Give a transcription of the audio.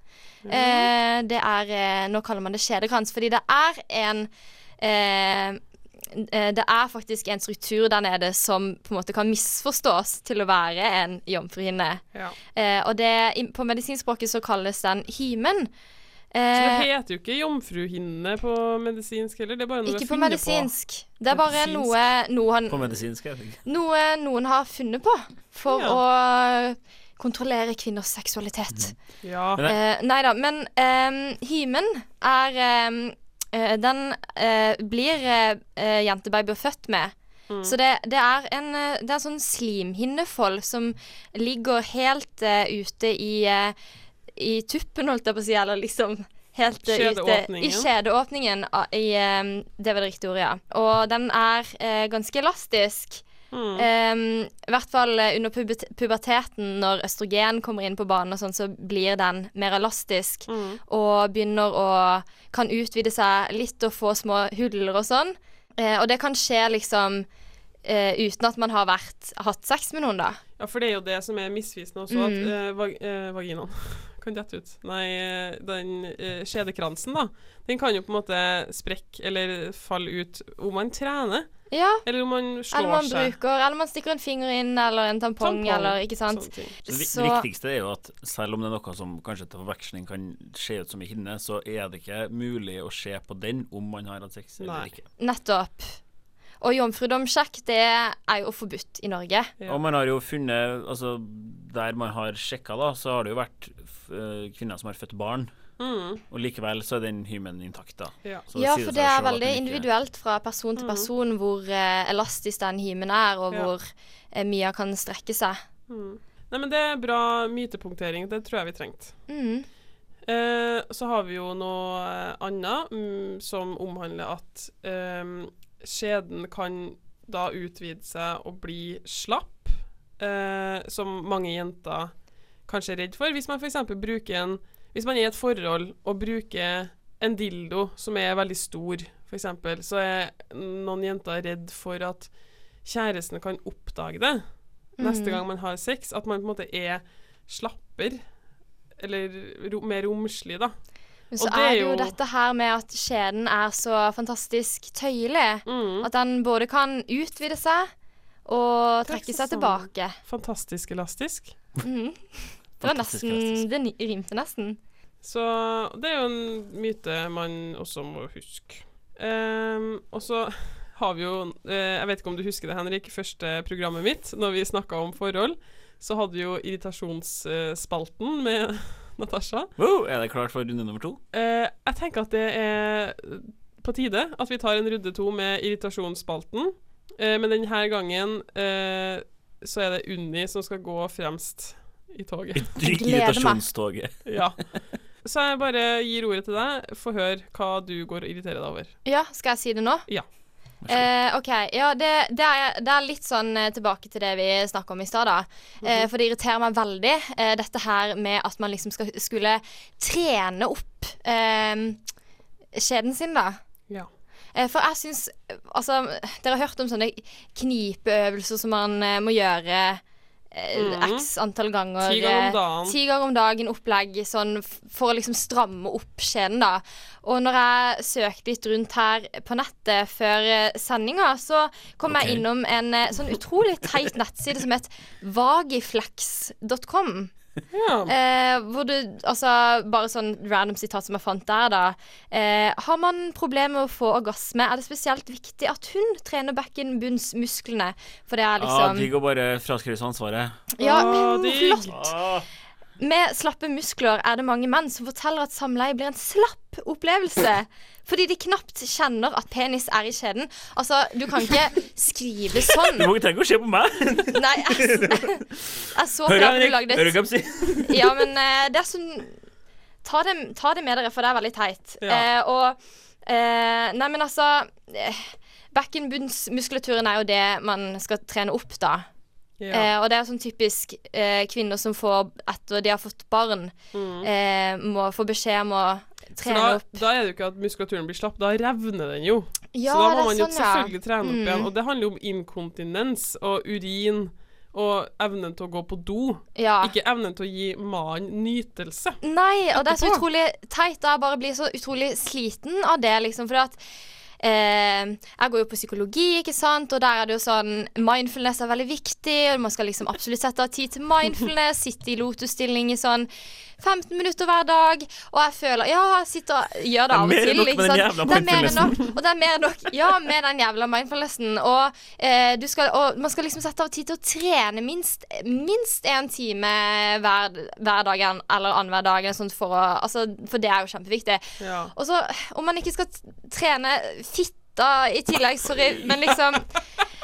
Eh, det er eh, Nå kaller man det kjedekrans, fordi det er en eh, eh, det er faktisk en struktur der nede som på en måte kan misforstås til å være en jomfruhinne. ja. Eh, og det, i- på medisinspråket så kalles den hymen. Så det Eh, heter jo ikke jomfruhinne på medisinsk heller, det er bare noe ikke jeg på finner medisinsk. Det er bare Medisinsk. noe, noe han På medisinsk, jeg tenker. Noe noen har funnet på for Ja. å kontrollere kvinners seksualitet. på. Ja. Men det- Eh, nei da, men eh, hymen er eh, eh, Den eh, blir eh, eh, jentebabyer født med. Så det, det er en eh, Det er en sånn slimhinnefold som ligger helt eh, ute i eh, I tuppen, holdt jeg på å si, eller liksom Helt eh, ute Kjedeåpningen. i kjedeåpningen ah, i eh, Det var det riktige ordet, ja. Og den er eh, ganske elastisk. Ehm, I hvert fall eh, under pubert puberteten, når østrogen kommer inn på banen, og sånn, så blir den mer elastisk og begynner å kan utvide seg litt og få små hudler og sånn. Eh, og det kan skje liksom eh, uten at man har vært, hatt sex med noen, da. Ja, for det er jo det som er misvisende også, at Mm. eh, vag eh, vaginaen kan dette ut. Nei, eh, den eh, skjedekransen, da, den kan jo på en måte sprekke eller falle ut om man trener, Ja. eller om man slår Eller man seg. bruker Eller man stikker en finger inn, eller en tampong, Tampong, Sånn. eller ikke sant. sånne ting. Så det, Så- det viktigste er jo at selv om det er noe som kanskje til forveksling kan se ut som en hinne, så er det ikke mulig å se på den om man har hatt sex eller Nei. ikke. Nettopp. Og jomfrudomsjekk, det er jo forbudt i Norge. Ja. Og man har jo funnet Altså, der man har sjekka, da, så har det jo vært f- eh, kvinner som har født barn Mm. Og likevel så er den hymen intakt, da. Ja. Så Ja, sier seg for det er selv at veldig den ikke- individuelt fra person til person hvor eh, elastisk den hymen er, og Mm. Ja. hvor eh, mye han kan strekke seg. Nei, men det er bra mytepunktering. Det tror jeg vi trengte. Mm. Eh, så har vi jo noe eh, annet mm, som omhandler at eh, skjeden kan da utvide seg og bli slapp, eh, som mange jenter kanskje er redd for. Hvis man f.eks. bruker en Hvis man er i et forhold og bruker en dildo som er veldig stor, f.eks., så er noen jenter redd for at kjæresten kan oppdage det neste gang man har sex, at man på en måte er slapper. Eller ro mer romslig, da. Men så Og det er er det jo jo- dette her med at skjeden er så fantastisk tøyelig. Mm. At den både kan utvide seg og Trekke trekke seg seg tilbake. Fantastisk elastisk. Mhm. Det var Fantastisk nesten Det ni- rimte nesten. Så det er jo en myte man også må huske. Ehm, og så har vi jo eh, Jeg vet ikke om du husker det, Henrik. Første programmet mitt, når vi snakka om forhold, så hadde vi jo irritasjonsspalten med Natasha. Wow, er det klart for runde nummer to? Eh, jeg tenker at det er på tide at vi tar en runde to med irritasjonsspalten. Eh, men denne gangen eh, så er det Unni som skal gå fremst i toget. Jeg gleder meg. Irritasjonstoget. Ja. Så jeg bare gir ordet til deg. Få høre hva du går og irriterer deg over. Ja, skal jeg si det nå? Ja. Eh, OK. Ja, det, det, er, det er litt sånn eh, tilbake til det vi snakka om i stad, da. Eh, for det irriterer meg veldig, eh, dette her med at man liksom skal, skulle trene opp eh, skjeden sin, da. Ja. Eh, For jeg syns Altså, dere har hørt om sånne knipeøvelser som man eh, må gjøre eh, Mhm. x antall ganger. Ti ganger om eh, dagen. Ti ganger om dagen opplegg sånn f- for å liksom stramme opp skjeden, da. Og når jeg søkte litt rundt her på nettet før eh, sendinga, så kom Ok. jeg innom en eh, sånn utrolig teit nettside som het vagiflex.com. Ja. Eh, hvor du, altså, bare sånn random sitat som jeg fant der, da. Eh, har man problemer med å få orgasme, er det spesielt viktig at hun trener bekkenbunnsmusklene. For det er Ja, liksom digg å bare fraskrive seg ansvaret. Ja, Å, digg. flott! Med slappe muskler er det mange menn som forteller at samleie blir en slapp opplevelse. Fordi de knapt kjenner at penis er i skjeden. Altså, du kan ikke skrive sånn. Du må ikke trenge å se på meg! Nei, jeg, jeg, så på Hører deg at du, du lagde Hører et du hva jeg sier? Ja, men eh, det er sånn ta det, ta det med dere, for det er veldig teit. Ja. Eh, og eh, Nei, men altså eh, Bekkenbunnsmuskulaturen er jo det man skal trene opp, da. ja. Eh, og det er sånn typisk eh, kvinner som får, etter de har fått barn, eh, må få beskjed om å For trene Mm. da, opp. da er det jo ikke at muskulaturen blir slapp, da revner den jo. Ja, så da må det er man jo sånn, ja. selvfølgelig trene opp Mm. igjen. Og det handler jo om inkontinens og urin og evnen til å gå på do. Ja. Ikke evnen til å gi mannen nytelse. Nei, og det er så Etterpå. utrolig teit. og Jeg bare blir så utrolig sliten av det, liksom. For at eh, jeg går jo på psykologi, ikke sant, og der er det jo sånn Mindfulness er veldig viktig, og man skal liksom absolutt sette av tid til mindfulness. Sitte i lotusstilling i sånn 15 minutter hver dag. Og jeg føler Ja, jeg sitter og gjør det av og Det er mer enn til. nok ikke med den jævla sant? Det er mer enn nok. Og det er mer enn nok. Ja, med den jævla mindfulnessen. Og, eh, du skal, og man skal liksom sette av tid til å trene minst minst én time hver, hver dag en- eller annenhver dag. eller Sånt for, å, altså, for det er jo kjempeviktig. Ja. Og så, om man ikke skal t- trene fitta i tillegg, sorry, men liksom